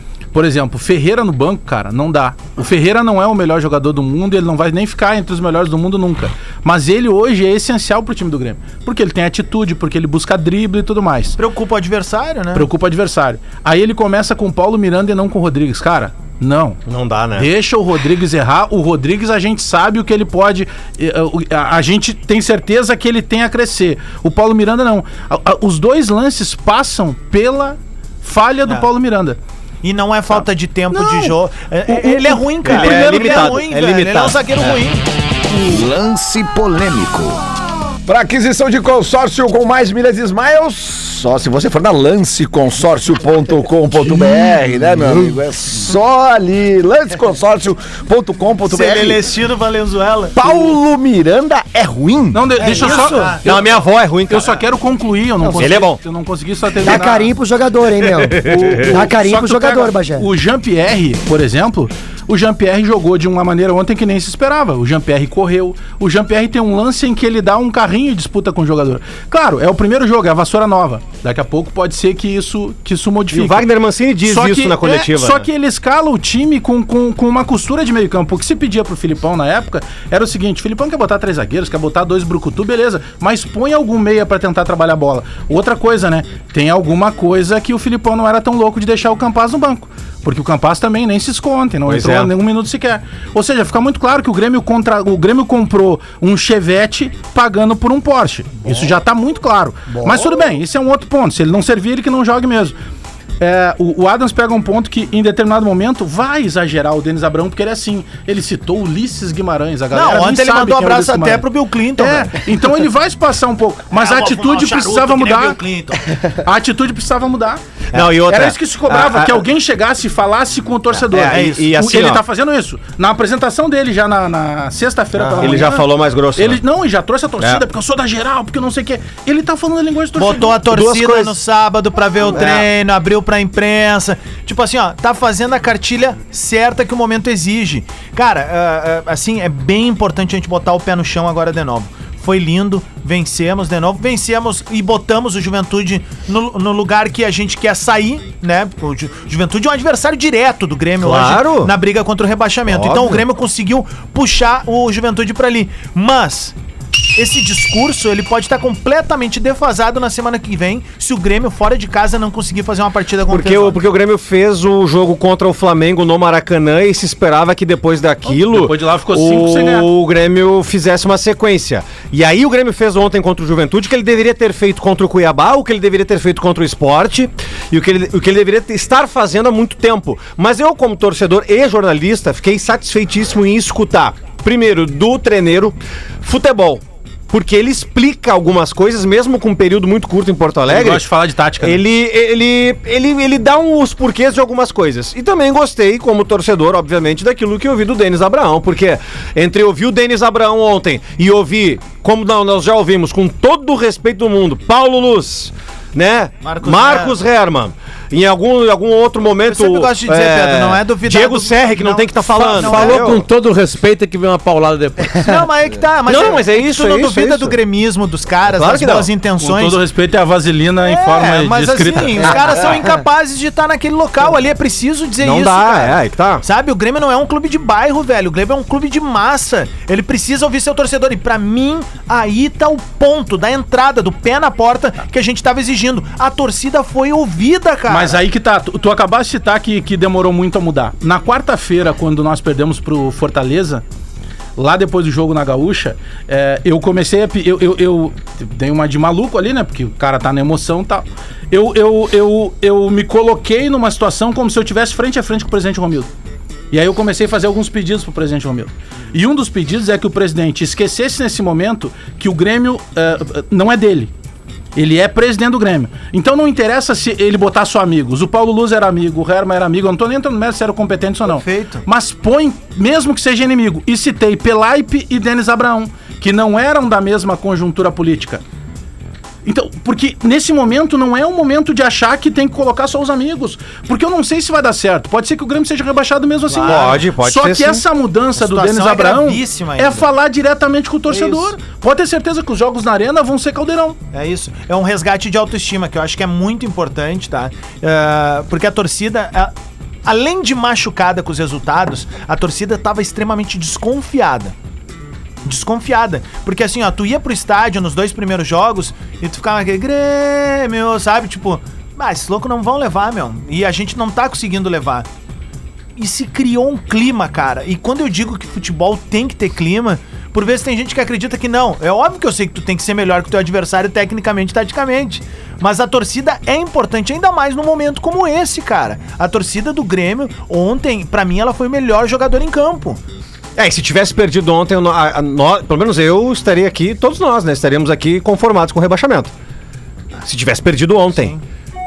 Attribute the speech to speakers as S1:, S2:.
S1: Por exemplo, Ferreira no banco, cara, não dá. O Ferreira não é o melhor jogador do mundo, ele não vai nem ficar entre os melhores do mundo nunca. Mas ele hoje é essencial pro time do Grêmio. Porque ele tem atitude, porque ele busca drible e tudo mais.
S2: Preocupa o adversário, né?
S1: Ah. Preocupa o adversário. Aí ele começa com o Paulo Miranda e não com o Rodrigues. Cara, não.
S3: Não dá,
S2: É.
S3: né?
S1: Deixa o Rodrigues errar. O Rodrigues a gente sabe o que ele pode. eh, eh, o- A a gente tem certeza que ele tem a crescer. O Paulo Miranda não. A- a- Os dois lances passam pela falha do
S2: É.
S1: Paulo Miranda.
S2: E não é falta de tempo de jogo. É-
S1: O- o-
S2: ele é ruim, cara.
S3: Ele é limitado,
S2: ruim,
S3: é
S2: velho. Ele é um
S3: limitado.
S2: zagueiro ruim.
S4: Lance polêmico.
S5: Para aquisição de consórcio com mais milhas de smiles, só se você for na lanceconsórcio.com.br, né, meu amigo? É só ali, lanceconsórcio.com.br.
S2: é Celestino Valenzuela.
S5: Paulo Miranda é ruim?
S1: Não, de- deixa eu só.
S2: Ah,
S3: Não, a minha avó é ruim, cara.
S1: Eu só quero concluir. Eu não consegui-
S3: ele é bom.
S1: Eu não consegui só terminar.
S6: Dá carinho pro jogador, hein, meu? Dá carinho
S1: Só
S6: pro
S1: que tu
S6: jogador,
S1: pega
S6: Bagé.
S1: O Jean-Pierre, por exemplo, o Jean-Pierre jogou de uma maneira ontem que nem se esperava. O Jean-Pierre correu. O Jean-Pierre tem um lance em que ele dá um carrinho e disputa com o jogador. Claro, é o primeiro jogo, é a vassoura nova. Daqui a pouco pode ser que isso, que isso
S3: E
S1: modifique.
S3: o Wagner Mancini diz
S1: assim, Só
S3: isso
S1: que-
S3: na coletiva.
S1: é, só
S3: né?
S1: que ele escala o time com, com, com uma costura de meio campo. O que se pedia pro Filipão na época era o seguinte: o Filipão quer botar três zagueiros, quer botar dois brucutu, beleza, mas põe algum meia pra tentar trabalhar a bola. Outra coisa, né? Tem alguma coisa que o Filipão não era tão louco de deixar o Campaz no banco. Porque o Campaz também nem se esconde, não
S3: Pois
S1: entrou
S3: é.
S1: nenhum um minuto sequer. Ou seja, fica muito claro que o Grêmio contra o Grêmio comprou um Chevette pagando por um Porsche. Isso já tá muito claro. Mas tudo bem, esse é um outro ponto. Se ele não servir, ele que não jogue mesmo. É, o, o Adams pega um ponto que, em determinado momento, vai exagerar o Denis Abrão, porque ele é assim. Ele citou Ulisses Guimarães, a galera.
S2: Não,
S1: nem
S2: ontem ele
S1: sabe quem é
S2: mandou
S1: o
S2: abraço
S1: Ulisses
S2: até
S1: Guimarães.
S2: pro Bill Clinton.
S1: É,
S2: velho. É
S1: então ele vai espaçar um pouco. Mas a atitude precisava mudar. A atitude precisava mudar.
S3: Não, e outra.
S1: Era isso que se cobrava,
S3: Ah, ah,
S1: que é alguém chegasse e falasse com o torcedor.
S3: É, é isso. E
S1: O-
S3: assim,
S1: ele
S3: ó.
S1: tá fazendo isso. Na apresentação dele, já na, na sexta-feira pela
S3: ele já falou mais grosso,
S1: Ele
S3: né?
S1: não, e já trouxe a torcida,
S3: É.
S1: porque eu sou da geral, porque eu não sei o quê. Ele tá falando a linguagem do torcedor.
S2: Botou a
S3: Duas
S2: torcida
S3: coisas.
S2: no sábado pra ver o treino, abriu pra imprensa. Tipo assim, ó, tá fazendo a cartilha certa que o momento exige. Cara, ah, ah, assim, é bem importante a gente botar o pé no chão agora de novo. Foi lindo, vencemos de novo, vencemos e botamos o Juventude no, no lugar que a gente quer sair, né? O Ju- Juventude é um adversário direto do Grêmio
S3: Claro.
S2: hoje na briga contra o rebaixamento. Então o
S3: Óbvio.
S2: Grêmio conseguiu puxar o Juventude pra ali. Mas esse discurso ele pode estar completamente defasado na semana que vem se o Grêmio fora de casa não conseguir fazer uma partida com
S3: Porque o, porque o Grêmio fez o jogo contra o Flamengo no Maracanã e se esperava que depois daquilo.
S1: Depois de lá ficou cinco
S3: o,
S1: sem ganhar.
S3: o Grêmio fizesse uma sequência. E aí o Grêmio fez ontem contra o Juventude o que ele deveria ter feito contra o Cuiabá, o que ele deveria ter feito contra o Esporte e o que ele, o que ele deveria ter- estar fazendo há muito tempo. Mas eu, como torcedor e jornalista, fiquei satisfeitíssimo em escutar, primeiro, do treineiro, futebol. Porque ele explica algumas coisas, mesmo com um período muito curto em Porto Alegre.
S1: gosta de falar de tática, né?
S3: Ele, ele, ele, ele dá um- os porquês de algumas coisas. E também gostei, como torcedor, obviamente, daquilo que eu ouvi do Denis Abraão, porque entre ouvir o Denis Abraão ontem e ouvir, como não- nós já ouvimos, com todo o respeito do mundo, Paulo Luz, né?
S2: Marcos
S3: Marcos, Herman. Em algum, em algum outro momento.
S2: Eu sempre gosto de dizer, Pedro, não é duvidar
S3: Diego
S2: do-
S3: Serre, que não,
S2: não,
S3: tem que estar falando.
S2: não é.
S7: Falou
S3: entendeu?
S7: com todo o respeito que vem uma paulada depois.
S2: Não, mas é que tá. Mas
S3: Não, mas é
S2: que
S3: isso,
S2: Tu
S3: é
S2: não
S3: isso, é
S2: duvida
S3: isso.
S2: do gremismo dos caras,
S3: Claro
S2: das
S3: que não.
S2: boas
S1: Com
S2: intenções.
S1: todo respeito, é a vaselina em forma
S2: é,
S1: de
S2: mas
S1: escrita.
S2: assim, os caras são incapazes de estar naquele local ali. É preciso dizer
S3: Não
S2: isso.
S3: dá,
S2: cara.
S3: é, aí que tá.
S2: Sabe, o Grêmio não é um clube de bairro, velho. O Grêmio é um clube de massa. Ele precisa ouvir seu torcedor. E pra mim, aí tá o ponto da entrada, do pé na porta que a gente tava exigindo. A torcida foi ouvida, cara.
S1: Mas aí que tá, tu, tu acabaste de citar que, que demorou muito a mudar. Na quarta-feira, quando nós perdemos pro Fortaleza, lá depois do jogo na Gaúcha, é, eu comecei a. pe- Eu, eu, eu dei uma de maluco ali, né? Porque o cara tá na emoção e tal. Eu, eu, eu, eu me coloquei numa situação como se eu tivesse frente a frente com o presidente Romildo. E aí eu comecei a fazer alguns pedidos pro presidente Romildo. E um dos pedidos é que o presidente esquecesse nesse momento que o Grêmio eh, não é dele. Ele é presidente do Grêmio. Então não interessa se ele botar só amigos. O Paulo Luz era amigo, o Herman era amigo. Eu não tô nem entrando no mérito se eram competentes ou não.
S2: Perfeito.
S1: Mas põe, mesmo que seja inimigo. E citei Pelaipe e Denis Abraão, que não eram da mesma conjuntura política. Então, porque nesse momento não é um momento de achar que tem que colocar só os amigos. Porque eu não sei se vai dar certo. Pode ser que o Grêmio seja rebaixado mesmo assim.
S3: Pode, pode
S1: Só
S3: ser
S1: que
S3: sim.
S1: essa mudança
S2: A
S1: do
S2: situação
S1: Denis
S2: é
S1: Abraão
S2: gravíssima
S1: é
S2: ainda.
S1: falar diretamente com o torcedor. Pode ter certeza que os jogos na arena vão ser caldeirão.
S2: É isso. É um resgate de autoestima, que eu acho que é muito importante, tá? É, porque a torcida. a- Além de machucada com os resultados, a torcida estava extremamente desconfiada. Desconfiada. Porque assim, ó, tu ia pro estádio nos dois primeiros jogos e tu ficava aquele Grêmio, sabe? Tipo, ah, esses loucos não vão levar, meu. E a gente não tá conseguindo levar e se criou um clima, cara. E quando eu digo que futebol tem que ter clima, por vezes tem gente que acredita que não. É óbvio que eu sei que tu tem que ser melhor que o teu adversário tecnicamente e taticamente. Mas a torcida é importante, ainda mais num momento como esse, cara. A torcida do Grêmio, ontem, pra mim, ela foi o melhor jogador em campo.
S3: É, e se tivesse perdido ontem, eu não- a- a- nó- pelo menos eu estaria aqui, todos nós, né? Estaríamos aqui conformados com o rebaixamento. Se tivesse perdido ontem.